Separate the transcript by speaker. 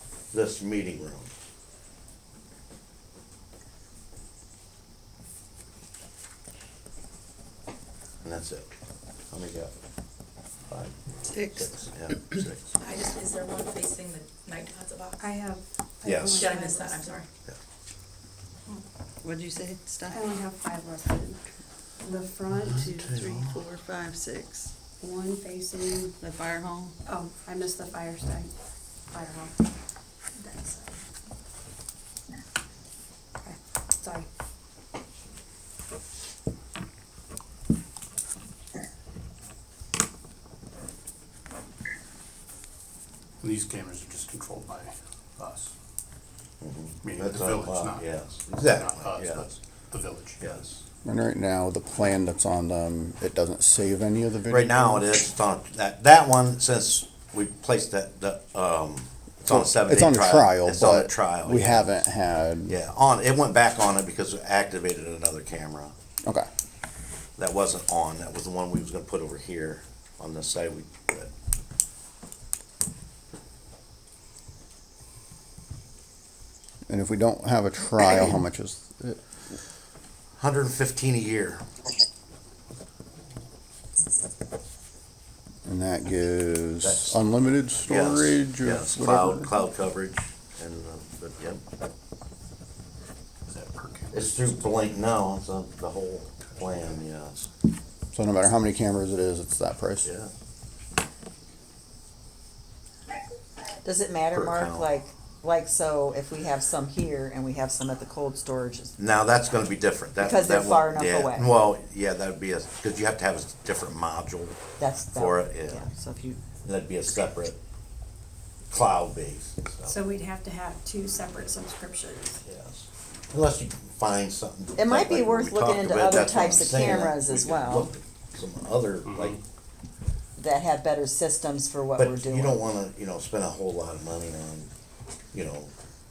Speaker 1: this meeting room. And that's it. How many got? Five? Six. Yeah, six.
Speaker 2: I just, is there one facing the night deposit box?
Speaker 3: I have. I
Speaker 1: Yes.
Speaker 2: Did
Speaker 3: only
Speaker 2: I miss
Speaker 3: have-
Speaker 2: that? I'm sorry.
Speaker 4: What did you say? Stop.
Speaker 3: I only have five listed. The front,
Speaker 4: One, two, three, four, five, six.
Speaker 3: one facing,
Speaker 4: The fire hall.
Speaker 3: oh, I missed the fire side, fire hall. That side. Okay, Sorry.
Speaker 5: These cameras are just controlled by us.
Speaker 1: Mm-hmm.
Speaker 5: Meaning the
Speaker 1: That's our
Speaker 5: village,
Speaker 1: lot,
Speaker 5: not, not
Speaker 1: Yes,
Speaker 5: us,
Speaker 1: exactly,
Speaker 5: but
Speaker 1: yes,
Speaker 5: the village.
Speaker 1: yes.
Speaker 6: And right now, the plan that's on them, it doesn't save any of the video.
Speaker 1: Right now it is, it's on, that, that one, since we placed that, the, um, it's on a seven day
Speaker 6: It's on
Speaker 1: trial.
Speaker 6: a trial,
Speaker 1: It's on a
Speaker 6: but
Speaker 1: trial.
Speaker 6: we
Speaker 1: yeah.
Speaker 6: haven't had,
Speaker 1: Yeah, on, it went back on it because we activated another camera
Speaker 6: okay.
Speaker 1: that wasn't on, that was the one we was gonna put over here on this side we, but
Speaker 6: And if we don't have a trial, how much is it?
Speaker 1: hundred and fifteen a year.
Speaker 6: And that gives
Speaker 1: That's-
Speaker 6: unlimited
Speaker 1: Yes,
Speaker 6: storage of
Speaker 1: Yes, cloud,
Speaker 6: whatever.
Speaker 1: cloud coverage and, uh, but, yep,
Speaker 5: Is that per camera?
Speaker 1: it's through Blink now, it's on the whole plan, yes,
Speaker 6: So no matter how many cameras it is, it's that price.
Speaker 1: yeah.
Speaker 7: Does it matter,
Speaker 1: Per
Speaker 7: Mark,
Speaker 1: account.
Speaker 7: like, like, so if we have some here and we have some at the cold storage, is-
Speaker 1: Now, that's gonna be different. That-
Speaker 7: Because
Speaker 1: that
Speaker 7: they're far
Speaker 1: won't-
Speaker 7: enough
Speaker 1: yeah.
Speaker 7: away.
Speaker 1: Well, yeah, that'd be a, because you have to have a s- different module,
Speaker 7: that's. that-
Speaker 1: For it, yeah.
Speaker 7: So if you,
Speaker 1: that'd be a separate cloud base and stuff.
Speaker 3: So we'd have to have two separate subscriptions.
Speaker 1: Yes. Unless you find something.
Speaker 7: It might be
Speaker 1: like we
Speaker 7: worth looking
Speaker 1: talked
Speaker 7: into
Speaker 1: about,
Speaker 7: other
Speaker 1: that's what I'm
Speaker 7: types of
Speaker 1: saying, that
Speaker 7: cameras
Speaker 1: we
Speaker 7: as
Speaker 1: could
Speaker 7: well.
Speaker 1: look at Some other,
Speaker 7: Mm-hmm.
Speaker 1: like,
Speaker 7: that have better systems for what we're
Speaker 1: but you don't
Speaker 7: doing.
Speaker 1: wanna, you know, spend a whole lot of money on, you know,